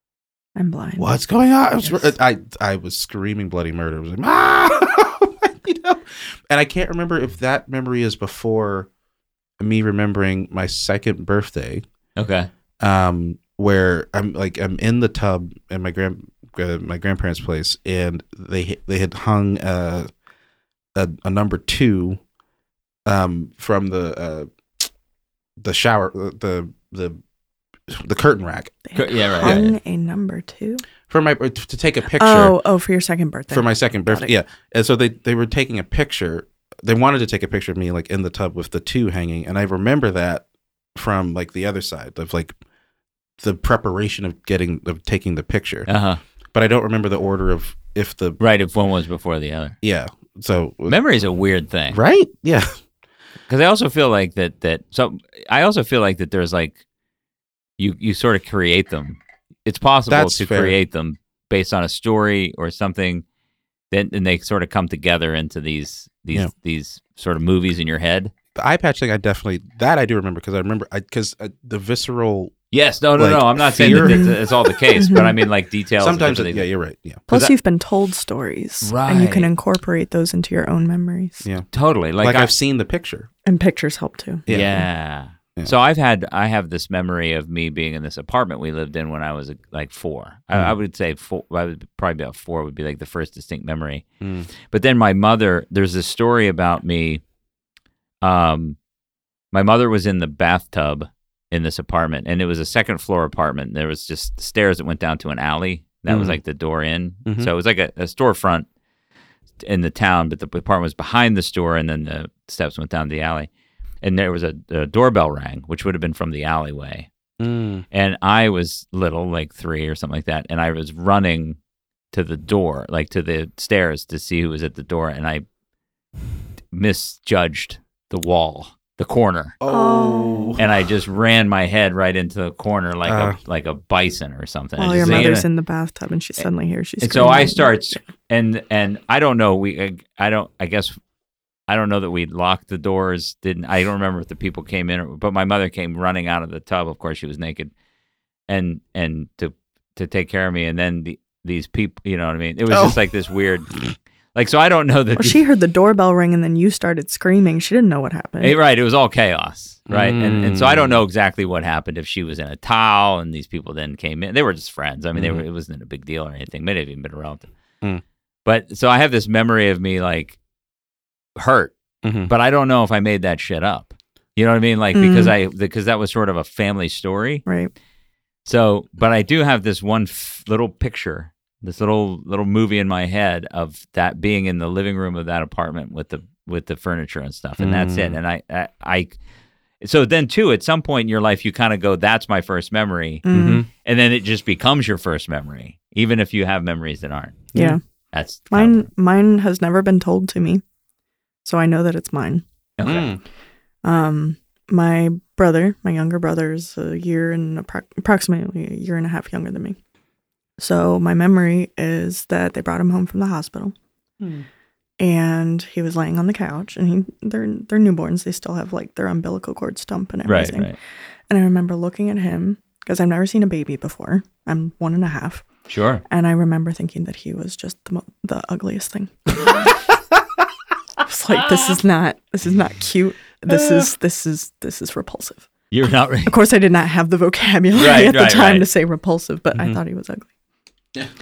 I'm blind. what's going on? I was, Yes. I, I was screaming bloody murder. I was like, ah! you know? And I can't remember if that memory is before me remembering my second birthday, Okay. um, where I'm like I'm in the tub at my grand uh, my grandparents' place, and they they had hung uh, a a number two um, from the uh, the shower the the the curtain rack They Co- yeah, right, hung yeah, a number two. for my to take a picture. Oh, oh, for your second birthday. for my second Got birthday. it. Yeah, and so they they were taking a picture. They wanted to take a picture of me like in the tub with the two hanging, and I remember that from like the other side of like the preparation of getting of taking the picture, Uh huh. but I don't remember the order of if the Right. If one was before the other, yeah. So memory is a weird thing. right, yeah, because I also feel like that that so I also feel like that there's like you you sort of create them. It's possible That's to fair. create them based on a story or something. Then and they sort of come together into these these Yeah. these sort of movies in your head. the eye patch thing. I definitely that I do remember because I remember because uh, the visceral. Yes, no, no, Like, no. I'm not saying that fear. that's, that's all the case, but I mean like details. and sometimes, different yeah, things. you're right. Yeah, Plus, that- you've been told stories, and you can Right. incorporate those into your own memories. Yeah. totally. Like, like, I- I've seen the picture. And pictures help too. Yeah. Yeah. Yeah. So I've had I have this memory of me being in this apartment we lived in when I was like 4 I, Mm. I would say four. I would probably about four would be like the first distinct memory. Mm. But then my mother, there's this story about me. Um, my mother was in the bathtub in this apartment, and it was a second floor apartment. and There was just stairs that went down to an alley. That was Mhm. like the door in. Mhm. So it was like a, a storefront in the town, but the apartment was behind the store, and then the steps went down the alley. And there was a, a doorbell rang, which would have been from the alleyway. Mm. And I was little, like three or something like that. And I was running to the door, like to the stairs to see who was at the door. And I misjudged the wall, the corner. Oh. And I just ran my head right into the corner like Uh. a like a bison or something. I While your just- mother's in the bathtub, and she suddenly hears she's. and so I start and and I don't know we I don't I guess I don't know that we locked the doors didn't I don't remember if the people came in or, but my mother came running out of the tub of course she was naked and and to to take care of me and then the, these people you know what I mean it was Oh. just like this weird like so I don't know that Well, she heard the doorbell ring, and then you started screaming. She didn't know what happened. Eh, right. It was all chaos. Right. And, and so I don't know exactly what happened if she was in a towel and these people then came in. They were just friends. I mean, they were, it wasn't a big deal or anything. Maybe even been a relative. Mm. But so I have this memory of me like hurt, Mhm. but I don't know if I made that shit up. You know what I mean? Like, because I, because that was sort of a family story. Right. So, but I do have this one f- little picture, this little little movie in my head of that being in the living room of that apartment with the with the furniture and stuff, and that's it. Mm. And I, I, I, so then too, at some point in your life, you kind of go, "That's my first memory," Mm. and then it just becomes your first memory, even if you have memories that aren't. Yeah. That's kind Mine. Mine has never been told to me, so I know that it's mine. of- okay. Mm. Um, my brother, my younger brother, is a year and appro- approximately a year and a half younger than me. So my memory is that they brought him home from the hospital, Hmm. and he was laying on the couch. And he, they're they're newborns; they still have like their umbilical cord stump and Right. everything. Right. And I remember looking at him because I've never seen a baby before. I'm one and a half, Sure. and I remember thinking that he was just the mo- the ugliest thing. I was like, this is not this is not cute. This Uh. is this is this is repulsive. You're not right. Of course, I did not have the vocabulary Right, at the right, time right. Mm-hmm. to say repulsive, but I thought he was ugly.